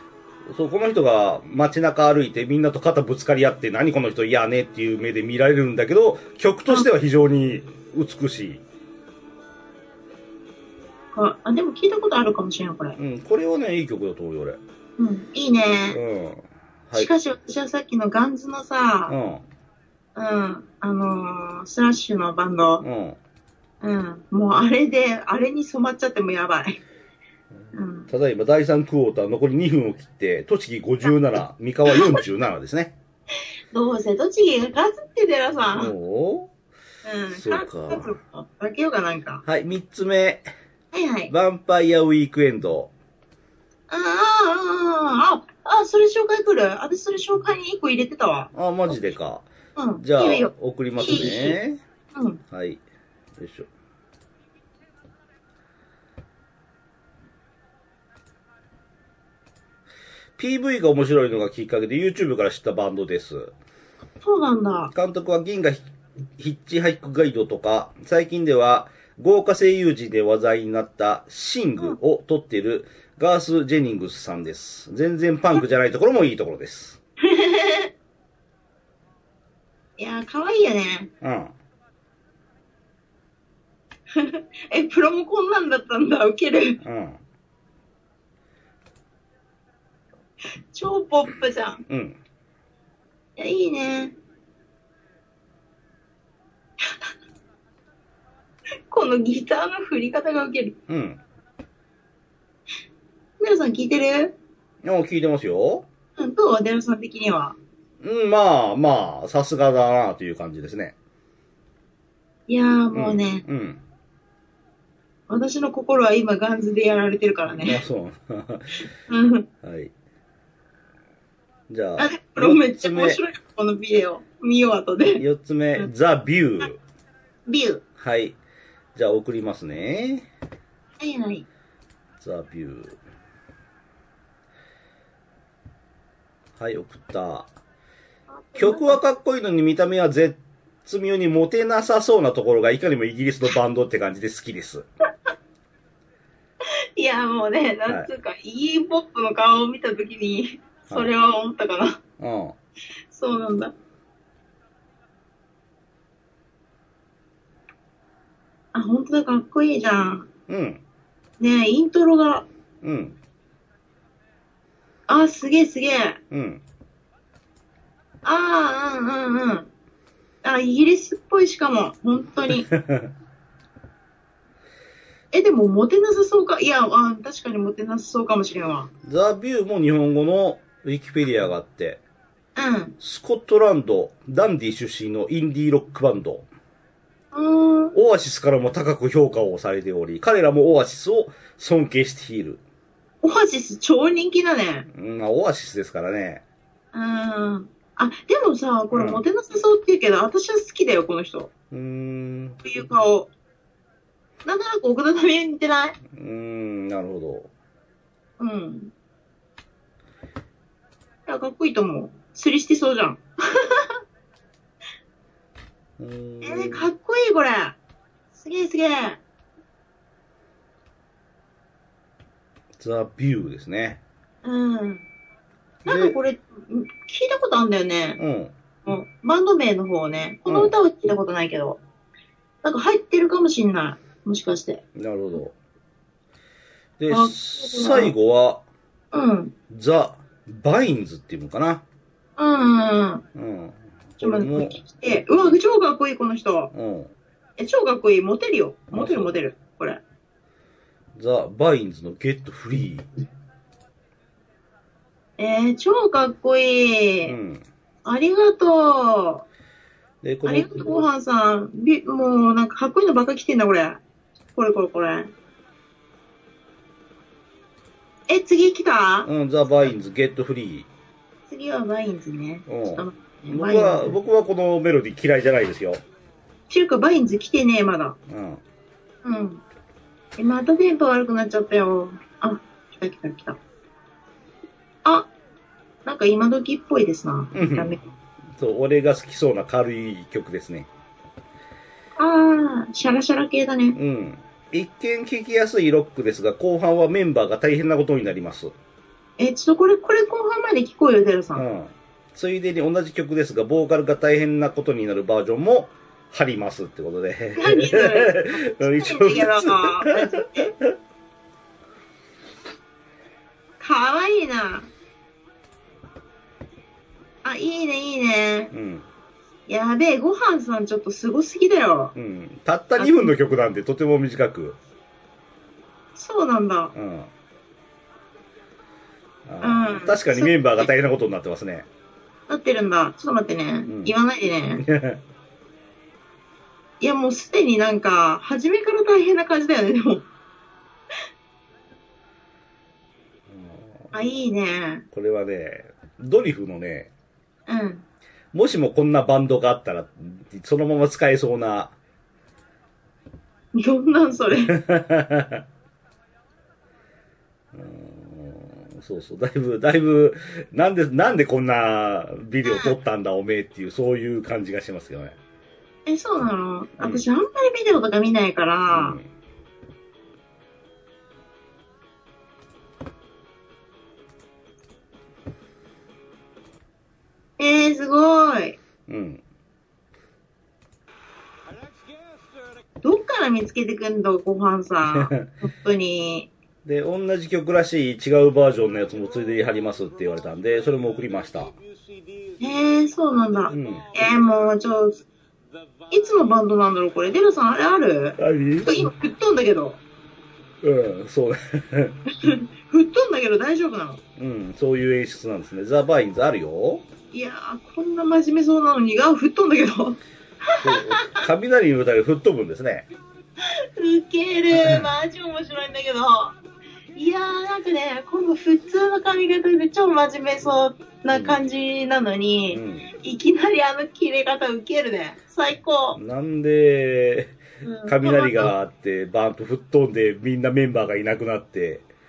そう、この人が街中歩いてみんなと肩ぶつかり合って、何この人嫌ねっていう目で見られるんだけど、曲としては非常に美しい。あ、あでも聞いたことあるかもしれん、これ。うん、これはね、いい曲だと思うよ、うん、いいね。俺。うん。はいし。かし私はさっきのガンズのさ、うん、うん、あのー、スラッシュのバンド、うん。うん、もうあれで、あれに染まっちゃってもやばい。うん、ただいま第3クォーター残り2分を切って、栃木57、三河47ですね。どうせ栃木が勝つって、寺さん。うん、おそうか勝つ勝つの。だけようかなんか。ーはい、3つ目。はいはい。ヴァンパイアウィークエンド。あーあー、あーあー、あー、それ紹介来る私それ紹介に1個入れてたわ。あ、マジでか。うん。じゃあいいよいいよ、送りますね。うん。はい。よいしょ。PV が面白いのがきっかけで YouTube から知ったバンドです。そうなんだ。監督は銀河ヒヒッチハイクガイドとか、最近では豪華声優陣で話題になったシングを撮っているガース・ジェニングスさんです。全然パンクじゃないところもいいところです。いやー、かわいいよね。うん。え、プロもこんなんだったんだ。ウケる。うん。超ポップじゃん。うん。いや、いいね。 このギターの振り方がウケる。うん。デラさん聞いてるでも聞いてますよ。うん、どうデラさん的には。うん、まあまあ、さすがだなという感じですね。いやーもうね、うん。私の心は今ガンズでやられてるからあ、ね。そう。 うん。はい。じゃああ、でも、これめっ四ちつゃ目面白い。このビデオ。見よう、後で。 4つ目、ザ・ビュー。ビュー。はい。じゃあ送りますね。はいはい。ザ・ビュー。はい、送った。曲はかっこいいのに見た目は絶妙にモテなさそうなところがいかにもイギリスのバンドって感じで好きです。いやや、もうね、なんつうか、イギー・ポップの顔を見たときに、それは思ったかな。うん。そうなんだ。あ、本当だ、かっこいいじゃん。うん。ねえ、イントロが、うん。あ、すげえすげえ。うん。ああ、うんうんうん。あ、イギリスっぽいしかも、本当に。え、でも、モテなさそうか。いや、あ確かにモテなさそうかもしれんわ。ザ・ビューも日本語のウィキペディアがあって、うん。スコットランド、ダンディ出身のインディーロックバンド、うーん。オアシスからも高く評価をされており、彼らもオアシスを尊敬している。オアシス超人気だね。うん、まあ、オアシスですからね。うん。あ、でもさ、これうんモテなさそうって言うけど、私は好きだよ、この人。こうーん、ういう顔。なんとなく奥田民生に似てないうーん、なるほど。うん。いや、かっこいいと思う。釣りしてそうじゃん。うーんえー、かっこいい、これ。すげえすげえ。ザ・ビューですね。うん。でなんかこれ、うん聞いたことあるんだよね。うん。うんバンド名の方ね。この歌は聞いたことないけど。なんか入ってるかもしんない。もしかして。なるほど。であ、最後は、うん。ザ・バインズっていうのかな。うんうんうん。うん。ちこょれっと待もって、、来て。うわ、超かっこいい、この人。うん。え、超かっこいい。モテるよ。モテあそるうモテる。これ。ザ・バインズのゲットフリー。えー、超かっこいい。うん。ありがとう。で、こありがとう、ごの、はんさん。びもう、なんかかっこいいのばっか来てんだ、これ。これこれこれ。え、次来た、うん、ザ・バインズゲットフリ次はワインズね。ー。うん。うん僕ワインは、ズ。僕はこのメロディー嫌いじゃないですよ。ていうか、ワインズ来てねえ、まだ。うん。うん。え、また電波悪くなっちゃったよ。あ、来た来た来た。あ、なんか今時っぽいですな。うんダメ。そう、俺が好きそうな軽い曲ですね。あー、シャラシャラ系だね。うん。一見聴きやすいロックですが、後半はメンバーが大変なことになります。え、ちょっとこれ、これ後半まで聞こうよ、ゼロさ。うんん。ついでに同じ曲ですが、ボーカルが大変なことになるバージョンも貼りますってことで。 何それ一応ずつかわいいな。あ、いいね、いいね。うん。やべえ、ごはんさんちょっとすごすぎだよ。うん。たった2分の曲なんで、とても短く。そうなんだ。うん。あーうん確かにメンバーが大変なことになってますね。なってるんだ。ちょっと待ってね。ん言わないでね。いや、もうすでになんか、初めから大変な感じだよね、でも。あ、いいね。これはね、ドリフのね、うん。もしもこんなバンドがあったら、そのまま使えそうな。どんなんそれ。うんそうそう、だいぶ、だいぶ、なんで、なんでこんなビデオ撮ったんだおめえっていう、そういう感じがしますよね。え、そうなの私、あんまりビデオとか見ないからうん、えー、すごい。うん。どっから見つけてくんだ、ごは んさん。本当に。で、同じ曲らしい違うバージョンのやつもついでに貼りますって言われたんで、それも送りました。えー、そうなんだう。ん。えー、もう、ちょ、いつのバンドなんだろう、これ。デルさん、あれある何今、振っとんだけど。うん、そうね。振っとんだけど大丈夫なのうん、そういう演出なんですね。ザ・バインズあるよ。いやー、こんな真面目そうなのに、が振っとんだけど。そう雷に打たれ吹っ飛ぶんですね。ウケる。マジ面白いんだけど。いやー、なんかね、この普通の髪型で超真面目そうな感じなのうに、ん。いきなりあの切れ方ウケるね。最高。なんで、うん雷。があって、バーンと吹っ飛んで、みんなメンバーがいなくなって。